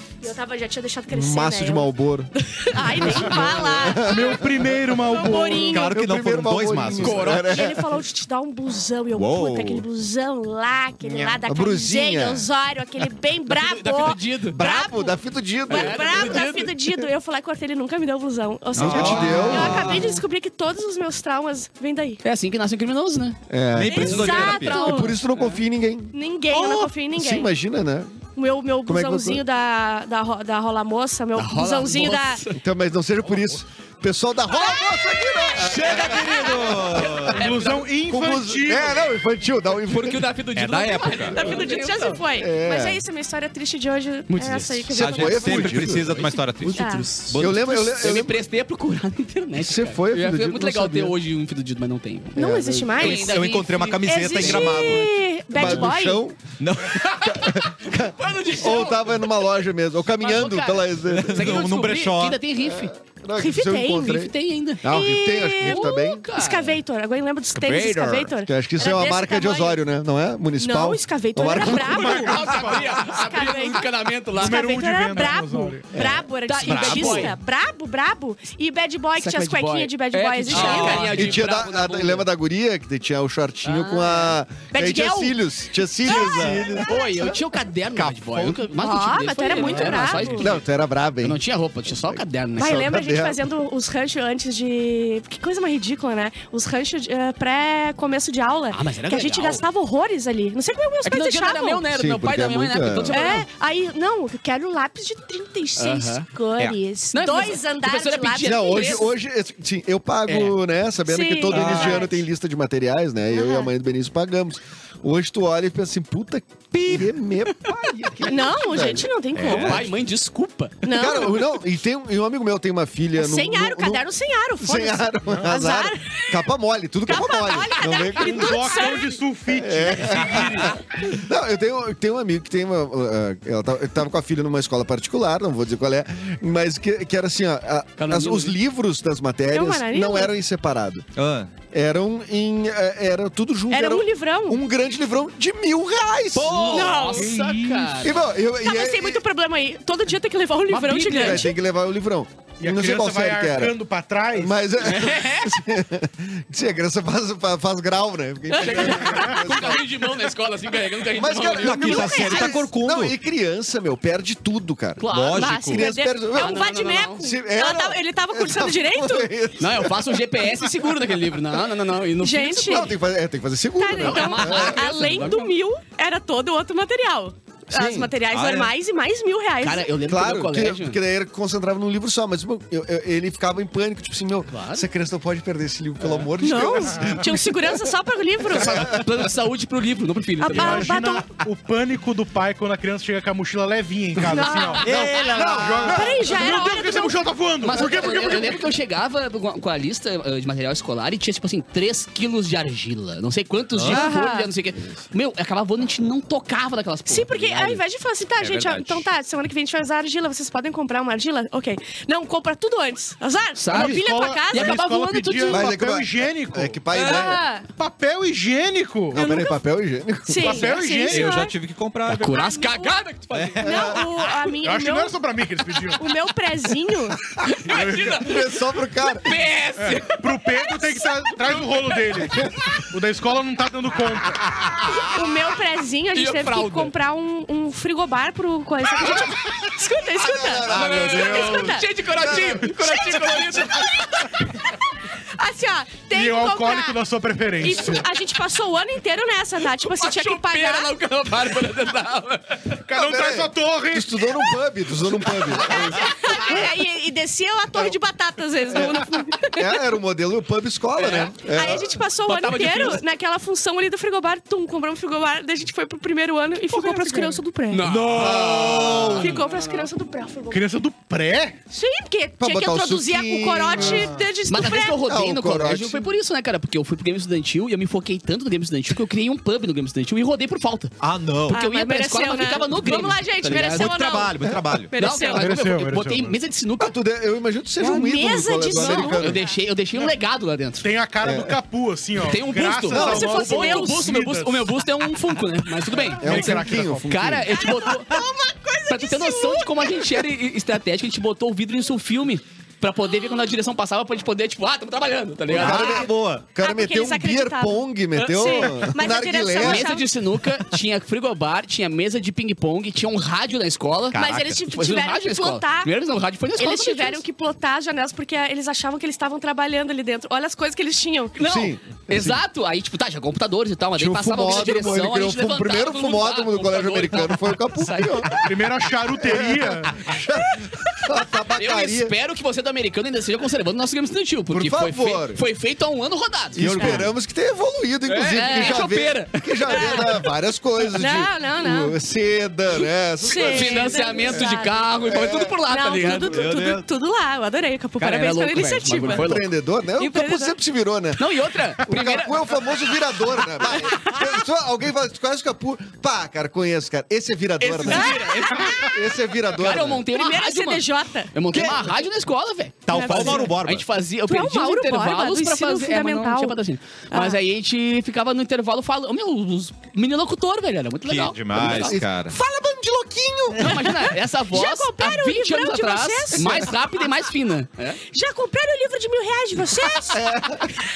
E eu tava, já tinha deixado crescer. Um Maço né? de Eu- Malboro. Ai, nem fala. Meu primeiro Malboro. Malborinho. Claro que Meu não, primeiro foram dois Malborinho. maços. né? Coroa. E ele falou de te dar um blusão. E eu, Uou. puta, aquele blusão lá, aquele lá da A brusinha. Camisinha, Osório, aquele bem brabo. Da É, fita Dido. Brabo, da fita né? Dido. Mas brabo da fita Dido. Eu falei, cortei, ele nunca me deu blusão. Ou seja, Nunca te deu? eu acabei de descobrir que todos os meus traumas vêm daí. É assim que nasce um criminoso, né? É. Nem precisou de terapia. Exato. Por isso tu não confia em ninguém. Ninguém, eu não confio em Você ninguém. imagina, né? Meu, meu Como é que blusãozinho você- da, da, ro- da rola moça, meu blusãozinho da. Então, mas não seja por isso. Pessoal da Rola Ah, Moça aqui, né? Chega, querido! Ilusão Com bus- infantil. É, não, infantil. Dá um infantil. Porque o Davi do É Dido da não tem né? época. Da vida Dido já se foi. É. Mas é isso, a minha história triste de hoje Muito é essa aí que eu A gente vejo. foi sempre fudido. precisa de uma história triste. Tá. Eu lembro, eu mais. lembro, eu Eu me lembro. prestei a procurar na internet. Você cara. foi, Eu ia- Fido Foi Dido, muito não legal ter sabia. hoje um Fido Dido, mas não tem. É, Não existe né? mais? Ainda Eu vi- encontrei uma tá camiseta Existe em gramado. Bad do Boy? chão, Não, Pano de chão. ou tava numa loja mesmo, ou caminhando Mas, ô, pela. cara, Sabe o que eu Num descobri? brechó. Que ainda tem riff. Não, Riff se eu tem, encontrei- Riff tem ainda. Ah, o Riff tem, acho que o Riff tá Uh, bem. Ô, cara. Excavator. Agora lembra dos tênis Excavator. Excavator? Que Acho que isso é Era uma desse marca de tamanho. Osório, né? Não é? Municipal. Não, Excavator Uma era marca- brabo. Nossa, Ah, abria, abria Excavator. no encanamento lá. Número um Excavator de era venda, brabo. Rosário. É. Brabo, era Tá, e Bad despedista. Brabo, brabo. E Bad Boy, que Saca tinha as Bad Boy. cuequinhas de Bad É, Boy. que Existe tinha ainda? carinha E de tinha bravo da, na a- bunda. lembra da guria que tinha o shortinho com a. Ah. Bad e aí tinha Girl. cílios. Tinha cílios. né? cílios. Oi, eu tinha o caderno Bad Boy. Eu- Mas Ah, o time dele mas tu foi- era muito eu só brabo. escrevi. Não, tu era braba, Eu não hein? tinha roupa, eu tinha só o caderno. né? Vai, Só lembra a gente caderno. fazendo os ranchos antes de. Que coisa mais ridícula, né? Os ranchos eh, pré-começo de aula. Ah, mas era que a gente legal. gastava horrores ali. Não sei como meus É que pais não adianta era deixavam. meu, né? Era do Sim, meu pai e da porque minha mãe, né? é Porque todos eram É, aí, não, eu quero um lápis de 36 Aham. cores. É. Não, Dois a andares de professora lápis. pedia- Não, hoje, Esse- hoje, esse- sim, eu pago, É. né? Sabendo Sim, Ah. que todo início de verdade. ano tem lista de materiais, né? Eu e a Aham. mãe do Benício pagamos. Hoje tu olha e pensa assim, puta que me pariu, que Não, isso, velho? gente, não tem como. É. Pai, mãe, desculpa. Não. Cara, não, e tem um, e um amigo meu tem uma filha. no- sem no- aro, no- caderno sem aro, Sem foda-se. aro, azar. Capa mole, tudo capa, Capa mole. mole, Não vem com- Um blocão de sulfite. É, Não, eu tenho, eu tenho um amigo que tem uma. ah, ela tava, eu tava com a filha numa escola particular, não vou dizer qual é, mas que, que era assim, ó. a- Cananino, as- os né? livros das É matérias um cananino? não eram em separado. Ah. Eram em. ah, Era tudo junto. Era um livrão. um grande livrão de mil reais. Nossa, cara. E, bom, eu, e Tá, mas é- tem muito problema aí. Todo dia tem que levar um livrão bíblia, é, gigante. tem que levar o livrão. E a não sei qual criança vai série que era. arcando É. pra trás. Mas. é, Sim, a criança faz, faz, faz grau, né? Fica Com um carrinho de mão na escola, assim, carregando carrinho Mas, de mão. cara, né? eu me quinta é lembro- série tá corcunda. Não, e criança, meu, perde tudo, cara. Claro. Lógico. Lá, se Criança perder- perde- É Ah, um não, vadimeco. Se- é, Ela era- tava- Ele tava cursando Exato. direito? Não, eu faço um GPS seguro naquele livro. Não, não, não, não. E no fim, Gente, Não, tem que fazer, é, tem que fazer seguro, Tá, né? então, uma- é uma criança, além não do vai- mil, era todo outro material. Os materiais Ah, é? normais e mais mil reais. Cara, eu lembro Claro, que no porque- colégio... porque daí ele concentrava num livro só, mas bom, eu- eu- ele ficava em pânico, tipo assim, meu, essa criança não pode perder esse livro, É. pelo amor de Não, Deus. tinha um segurança só para o livro. Plano de saúde pro livro, não pro filho. Ah, tá ligado? Imagina batom. o pânico do pai quando a criança chega com a mochila levinha em casa, assim, ó. Peraí, já era Meu hora Deus, um por que do essa meu... mochila tá voando? Mas Por quê? eu, Por quê? eu- Por eu quê? lembro que eu chegava com a, com a lista eh, de material escolar e tinha, tipo assim, 3 quilos de argila. Não sei quantos de Ah. folha, não sei o quê. Meu, acabava voando, a gente não tocava naquelas porra. Sim, porque tá ligado? ao invés de falar assim, tá, gente, ó, verdade. então tá, semana que vem a gente vai usar argila, vocês podem comprar uma argila? Ok. Não, compra tudo antes. Azar, Sabe? pilha Escola- pra casa. E acabava escola voando pedia tudinho. Mas é que- papel higiênico. É que pai e mãe... Ah, Papel higiênico? Não, peraí, papel higiênico. sim, Papel sim, higiênico. senhor. Eu já tive que comprar. Pra curar as cagadas que tu fazia. É. Não, o, a minha, Eu o acho que meu, não era só pra mim que eles pediam. o meu prezinho... Imagina! É só pro cara. PS! Pro Pedro tem que estar atrás do rolo dele. O da escola não tá dando conta. O meu prezinho, a E gente a teve que fralda? comprar um, um frigobar pro coisa. que a gente- Escuta, escuta. Ah, meu Escuta, Deus. escuta. Cheio de corotinho! Corotinho colorido! Assim, ó, tem E é que o alcoólico comprar. da sua E preferência. a gente passou o ano inteiro nessa, tá? Tipo assim, Uma tinha que chopeira pagar. lá no canapá, pra dentro da aula. Cada um traz sua torre. Tu estudou num pub, tu estudou num pub. e, e descia a torre de batata, às vezes. no- no- É, era o modelo pub escola, né? É. Aí a gente passou o ano Botava de inteiro frio. naquela função ali do frigobar. Tum, compramos um frigobar. Daí a gente foi pro primeiro ano e ficou pras crianças do pré. Ficou pras crianças do pré. o frigobar. Criança do pré? Sim, porque tinha que botar o introduzir a- o suquinho. corote Mas desde do a vez pré. que eu rodei Ah, o no colégio corote. foi por isso, né, cara? Porque eu fui pro Grêmio Estudantil e eu me foquei tanto no Grêmio Estudantil que eu criei um pub no Grêmio Estudantil e rodei por falta. Ah, não. Porque eu mas ia pra escola, mereceu, mas né? ficava no Grêmio. Vamos lá, gente, tá ligado? mereceu Muito ou não? trabalho, muito trabalho. Não, cara, Mereceu. mas como eu- eu Mereceu, botei mereceu. mesa de Ah, sinuca. tu de- Eu imagino tu ser um ídolo É mesa no de colégio som. americano. É. Eu deixei, eu deixei um legado lá dentro. Tem a cara É. do Capu, assim, ó. Tem um busto. Graças Não, ao se álcool fosse meu o, busto, Cidas. meu busto, o meu busto é um Funko, né? Mas tudo bem. É um Aquele craque da funquinho. Cara, eu te botou. Uma coisa pra tu ter noção de como a gente era e- e estratégico, a gente botou o vidro em sulfilme pra poder ver quando a direção passava, pra gente poder, tipo, ah, tamo trabalhando, tá O ligado? cara, me- boa. o cara Ah, porque meteu eles um beer acreditavam. pong, meteu Sim, um mas a direção narguilé. achava- Mesa de sinuca, tinha frigobar, tinha mesa de ping-pong, tinha um rádio na escola. Mas eles Tipo, tipo, fazia um tiveram rádio na que escola. plantar. Primeiro, não, o rádio foi na escola. Eles também, tiveram isso. que plotar as janelas porque ah, eles achavam que eles estavam trabalhando ali dentro. Olha as coisas que eles tinham. Não, Sim, exato. Aí, tipo, tá, já computadores e tal, mas daí Tinha um passava alguém na fumódromo, ele direção, a criou gente o levantava. fu- primeiro todo mundo, fumódromo ah, do colégio computador e tal. americano foi o Capu Sai. Pio. Primeiro a charuteria. a Eu tabacaria. espero que você do americano ainda esteja conservando o nosso Grêmio Estudantil, porque Por foi, favor. fei- foi feito há um ano rodado. E esperamos que tenha evoluído, inclusive. É, que, é, já vê, chopeira. que já vê né, várias coisas. Não, de, não, não. o- Seda, né? essas Sim. coisas. Financiamento de Exato. carro, e foi tudo por lá, tá É Não, ligado? tudo, Meu tudo, tudo, Deus. lá. Eu adorei, Capu. Cara, era Parabéns pela louco, velho. iniciativa. O bagulho foi louco. Empreendedor, né? O Capu Empreendedor. sempre se virou, né? Não, e outra, O primeira, Capu é o famoso virador, né? Mas, pessoa- alguém fala, tu conhece o Capu? Pá, cara, conheço, cara. Esse é virador, Esse né? Esse é virador. cara, eu né? montei uma Primeira rádio, mano. CDJ. Eu montei uma rádio na escola, velho. Tá, Tal qual Tá o Mauro Borba. A gente fazia, eu Tu é o perdi os Mauro Borba, intervalos do pra ensino fazer. É, mas não fundamental. Ah. tinha patrocínio. Mas aí a gente ficava no intervalo falando. Meu, os menino locutor, velho. Era muito legal. Que demais, cara. Fala, bando de louquinho! Não, imagina, essa voz Já compraram há o 20 anos livrão de atrás, vocês? mais rápida e mais fina. É. Já compraram o livro de mil reais de vocês?